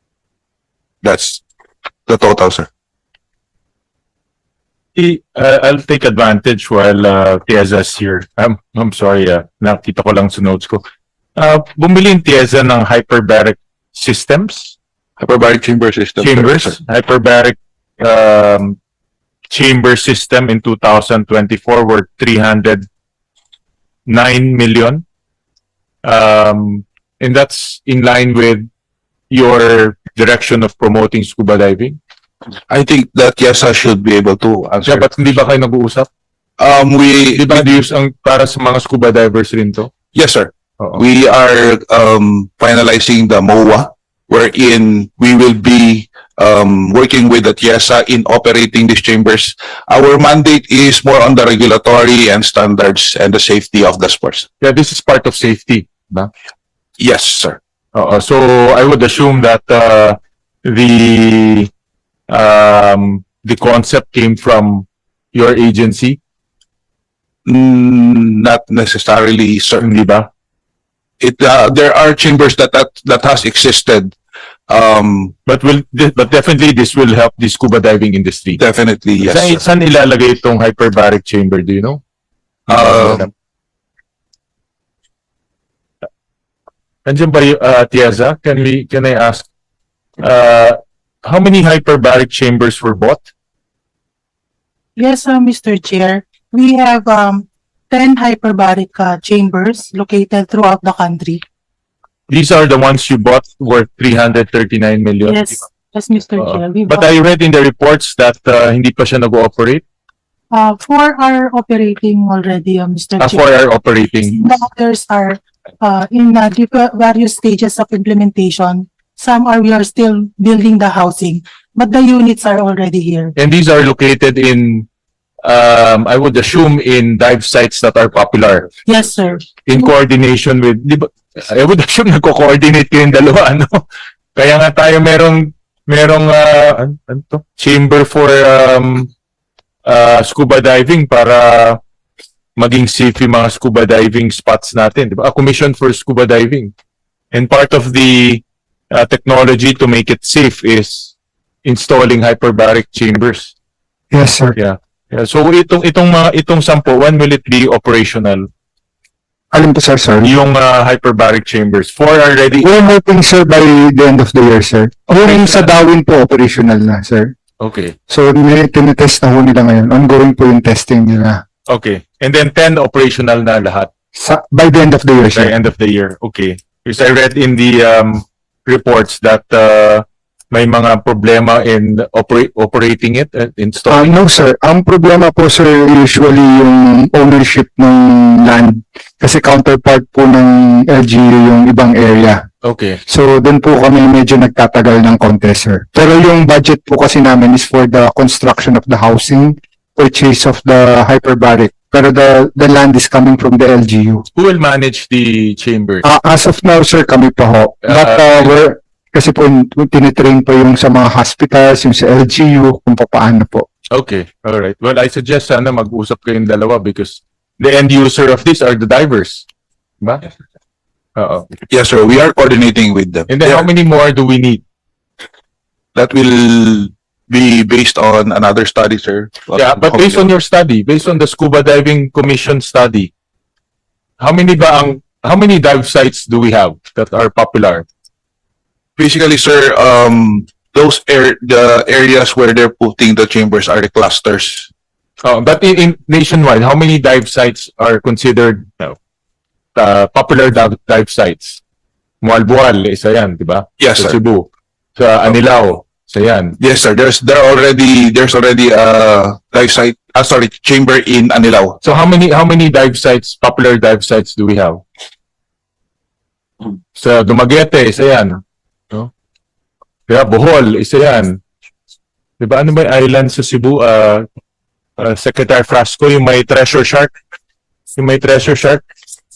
That's the total, sir. I- uh, I'll take advantage while uh, Tiaza's here. I'm, I'm sorry, uh, nakita ko lang sa notes ko. Uh, bumili yung Tiaza ng hyperbaric systems, Hyperbaric chamber system. sir. chambers, hyperbaric um, chamber system in 2024 worth 309 million. Um, and that's in line with your direction of promoting scuba diving. I think that yes, I should be able to answer. Yeah, but hindi ba kayo nag-uusap? Um, we, Di ba use ang para sa mga scuba divers rin to? yes, sir. Oo. We are um, finalizing the MOA wherein we will be um, working with the TIESA in operating these chambers. Our mandate is more on the regulatory and standards and the safety of the sports. Yeah, this is part of safety. Yes, sir. Oo. so I would assume that uh, the um, the concept came from your agency, Mm, not necessarily, sir. hindi ba? It, uh, there are chambers that, that, that has existed. Um, But will but definitely this will help the scuba diving industry. definitely, yes, Saan, sir. saan ilalagay itong hyperbaric chamber, do you know? Uh, Nandiyan ba yung uh, Tiaza? Can we can I ask uh, how many hyperbaric chambers were bought? Yes, uh, Mr. Chair. We have um, 10 hyperbaric uh, chambers located throughout the country. These are the ones you bought worth 339 million. Yes, yes, Mr. Oo. Chair. We But I read in the reports that uh, hindi pa siya nag-ooperate. uh, four are operating already, uh, Mr. Uh, four Chair. are operating. The others are uh, in uh, diff- various stages of implementation. Some are, we are still building the housing, but the units are already here. And these are located in, um, I would assume in dive sites that are popular Yes, sir. in coordination with, di ba, I would assume nagko-coordinate kayong dalawa, ano? Kaya nga tayo merong, merong, uh, ano, ano to? Chamber for, um, uh, scuba diving para maging safe yung mga scuba diving spots natin, di ba? A commission for scuba diving. And part of the uh, technology to make it safe is installing hyperbaric chambers. Yes, sir. Yeah. Yeah. So itong itong mga itong sampo, when will it be operational? Alam po, sir, sir. Yung uh, hyperbaric chambers. Four are ready. We're hoping, sir, by the end of the year, sir. Yung sa Darwin po, operational na, sir. Okay. So, may tinitest na ho nila ngayon. Ongoing po yung testing nila. Okay. And then 10 operational na lahat Sa, by the end of the year, by sir. end of the year. Okay. Because I read in the um, reports that uh, may mga problema in operate operating it and Uh, installing. no, sir. Ang problema po, sir, usually yung ownership ng land. Kasi counterpart po ng LGU yung ibang area. Okay. So, doon po kami medyo nagtatagal ng konti, sir. Pero yung budget po kasi namin is for the construction of the housing, purchase of the hyperbaric. Pero the, the land is coming from the LGU. Who will manage the chambers? Ah, as of now, sir, kami pa ho. But, uh, we're, kasi po, tinitrain po yung sa mga hospitals, yung sa LGU, kung paano po. Okay. All right. Well, I suggest sana mag-usap kayong dalawa because the end user of this are the divers. Ba? Oo. Yes, sir. We are coordinating with them. And then how many more do we need? That will be based on another study, sir. Yeah, but based on your study, based on the scuba diving commission study, how many ba ang how many dive sites do we have that are popular? Basically, sir, um, those air, the areas where they're putting the chambers are the clusters. Oh, but in, in nationwide, how many dive sites are considered uh, uh, popular dive, dive sites? Mualbual, isa yan, di ba? Yes, Sa sir. Cebu. Sa Anilao, isa yan. Yes, sir. There's, there already, there's already a dive site, ah, sorry, chamber in Anilao. So how many how many dive sites, popular dive sites do we have? Sa Dumaguete, isa yan. Kaya Bohol, isa yan. Di ba ano ba yung island sa Cebu? Uh, uh, Secretary Frasco, yung may treasure shark. Yung may treasure shark.